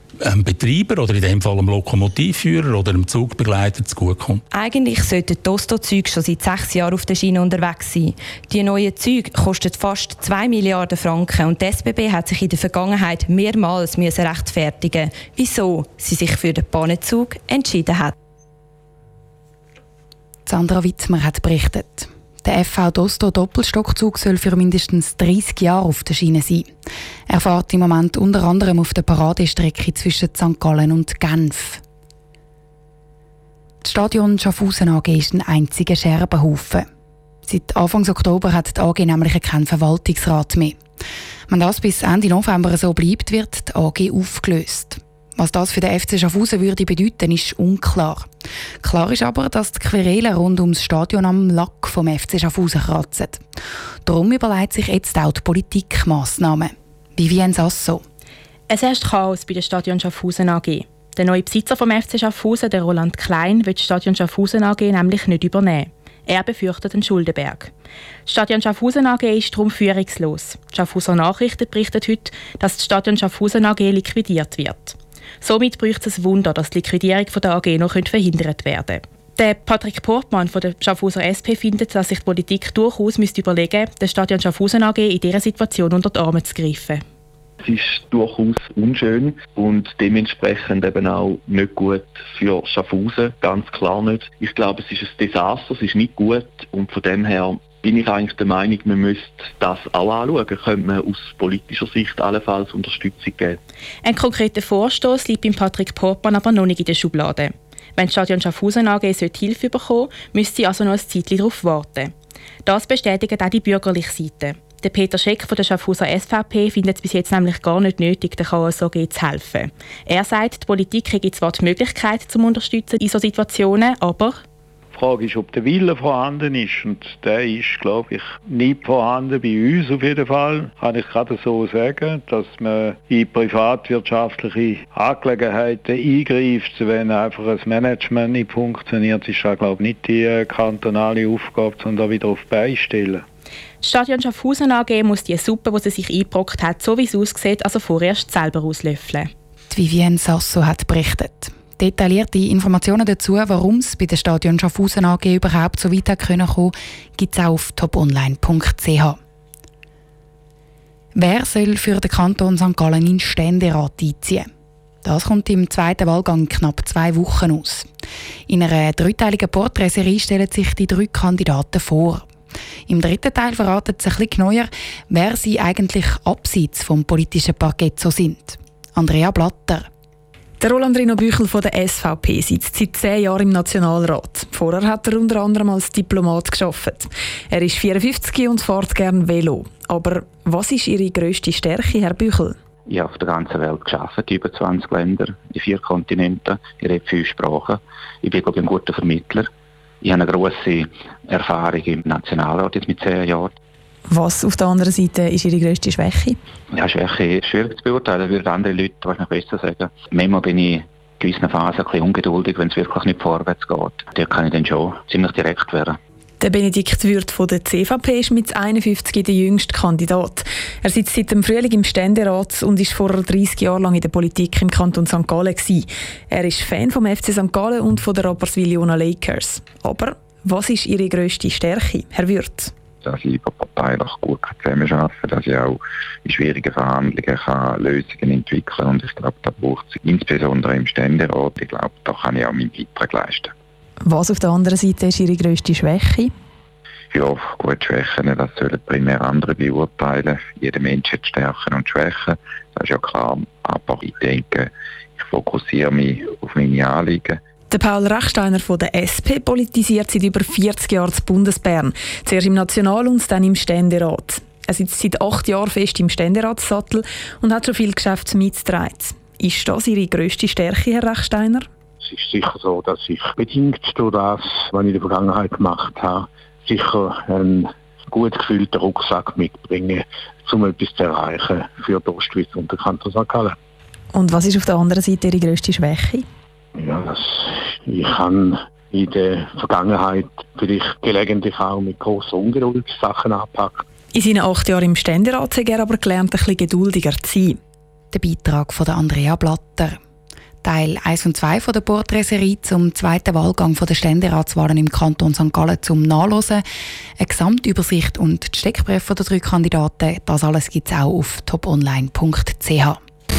einem Betreiber oder in dem Fall einem Lokomotivführer oder einem Zugbegleiter zugutekommt. Eigentlich sollten die Tosto-Züge schon seit sechs Jahren auf der Schiene unterwegs sein. Die neuen Züge kosten fast 2 Milliarden Franken und die SBB hat sich in der Vergangenheit mehrmals müssen rechtfertigen wieso sie sich für den Bahnenzug entschieden hat. Sandra Wittmer hat berichtet. Der FV Dosto Doppelstockzug soll für mindestens 30 Jahre auf der Schiene sein. Er fährt im Moment unter anderem auf der Paradestrecke zwischen St. Gallen und Genf. Das Stadion Schaffhausen AG ist ein einziger Scherbenhaufen. Seit Anfang Oktober hat die AG nämlich keinen Verwaltungsrat mehr. Wenn das bis Ende November so bleibt, wird die AG aufgelöst. Was das für den FC Schaffhausen würde bedeuten, ist unklar. Klar ist aber, dass die Querelen rund ums Stadion am Lack vom FC Schaffhausen kratzen. Darum überlegt sich jetzt auch die Politik Massnahmen. Vivien Sasso. Es herrscht Chaos bei der Stadion Schaffhausen AG. Der neue Besitzer vom FC Schaffhausen, der Roland Klein, will das Stadion Schaffhausen AG nämlich nicht übernehmen. Er befürchtet einen Schuldenberg. Das Stadion Schaffhausen AG ist darum führungslos. Die Schaffhauser Nachrichten berichtet heute, dass das Stadion Schaffhausen AG liquidiert wird. Somit bräuchte es ein Wunder, dass die Liquidierung der AG noch verhindert werden könnte. Der Patrick Portmann von der Schaffhauser SP findet, dass sich die Politik durchaus müsste überlegen müsste, das Stadion Schaffhausen AG in dieser Situation unter die Arme zu greifen. Es ist durchaus unschön und dementsprechend eben auch nicht gut für Schaffhausen, ganz klar nicht. Ich glaube, es ist ein Desaster, es ist nicht gut und von dem her bin ich eigentlich der Meinung, man müsste das auch anschauen. Könnte man aus politischer Sicht allenfalls Unterstützung geben. Ein konkreter Vorstoß liegt beim Patrick Portmann aber noch nicht in der Schublade. Wenn die Stadion Schaffhausen AG Hilfe bekommen müsste sie also noch ein Zeitchen darauf warten. Das bestätigt auch die bürgerliche Seite. Der Peter Scheck von der Schaffhauser SVP findet es bis jetzt nämlich gar nicht nötig, der KSOG zu helfen. Er sagt, die Politik hätte zwar die Möglichkeit zum Unterstützen in solchen Situationen, aber Frage ist, ob der Wille vorhanden ist. Und der ist, glaube ich, nicht vorhanden bei uns auf jeden Fall. Kann ich gerade so sagen, dass man in privatwirtschaftliche Angelegenheiten eingreift, wenn einfach ein Management nicht funktioniert, ist das, glaube ich, nicht die kantonale Aufgabe, sondern wieder auf beistellen. Das Stadion Schaffhausen AG muss die Suppe, die sie sich eingebrockt hat, so wie es aussieht, also vorerst selber auslöffeln. Die Vivienne Sasso hat berichtet. Detaillierte Informationen dazu, warum es bei der Stadion Schaffhausen AG überhaupt so weit kommen gibt es auch auf toponline.ch. Wer soll für den Kanton St. Gallen in Ständerat einziehen? Das kommt im zweiten Wahlgang knapp zwei Wochen aus. In einer dreiteiligen Porträtserie stellen sich die drei Kandidaten vor. Im dritten Teil verraten sie ein neuer, wer sie eigentlich abseits vom politischen Parkett so sind. Andrea Blatter. Der Roland Rino Büchel von der SVP sitzt seit zehn Jahren im Nationalrat. Vorher hat er unter anderem als Diplomat geschafft. Er ist 54 und fährt gern Velo. Aber was ist Ihre grösste Stärke, Herr Büchel? Ich habe auf der ganzen Welt geschafft, über 20 Länder, in vier Kontinenten. Ich rede fünf Sprachen. Ich bin, glaube ich, ein guter Vermittler. Ich habe eine grosse Erfahrung im Nationalrat jetzt mit zehn Jahren. Was auf der anderen Seite ist Ihre grösste Schwäche? Ja, Schwäche ist schwierig zu beurteilen, das würden andere Leute wahrscheinlich besser sagen. Manchmal bin ich in gewissen Phasen ein bisschen ungeduldig, wenn es wirklich nicht vorwärts geht. Da kann ich dann schon ziemlich direkt werden. Der Benedikt Würth von der CVP ist mit 51 der jüngste Kandidat. Er sitzt seit dem Frühling im Ständerat und ist vor 30 Jahren lang in der Politik im Kanton St. Gallen. Gewesen. Er ist Fan vom FC St. Gallen und von der Rapperswil-Jona Lakers. Aber was ist Ihre grösste Stärke, Herr Würth? Dass ich überparteilich gut zusammenarbeiten kann, dass ich auch in schwierigen Verhandlungen kann Lösungen entwickeln kann. Und ich glaube, da braucht es insbesondere im Ständerat, ich glaube, da kann ich auch meinen Beitrag leisten. Was auf der anderen Seite ist Ihre grösste Schwäche? Ja, gut, Schwächen, das sollen primär andere beurteilen. Jeder Mensch hat Stärken und Schwächen, das ist ja klar. Aber ich denke, ich fokussiere mich auf meine Anliegen der Paul Rechsteiner von der SP politisiert seit über 40 Jahren zu Bundesbern. Zuerst im National- und dann im Ständerat. Er sitzt seit acht Jahren fest im Ständeratssattel und hat schon viel Geschäfte mitgetragen. Ist das Ihre grösste Stärke, Herr Rechsteiner? Es ist sicher so, dass ich bedingt durch das, was ich in der Vergangenheit gemacht habe, sicher einen gut gefühlten Rucksack mitbringe, um etwas zu erreichen für die Ostschweiz und den Kanton St. Gallen. Und was ist auf der anderen Seite Ihre grösste Schwäche? Ja, das, ich habe in der Vergangenheit vielleicht gelegentlich auch mit großer Ungeduld Sachen anpackt. In seinen acht Jahren im Ständerat hat er aber gelernt, ein bisschen geduldiger zu sein. Der Beitrag von Andrea Blatter. Teil 1 und 2 von der Porträtserie zum zweiten Wahlgang der Ständeratswahlen im Kanton St. Gallen zum Nachlesen. Eine Gesamtübersicht und die Steckbriefe der drei Kandidaten, das alles gibt es auch auf toponline.ch.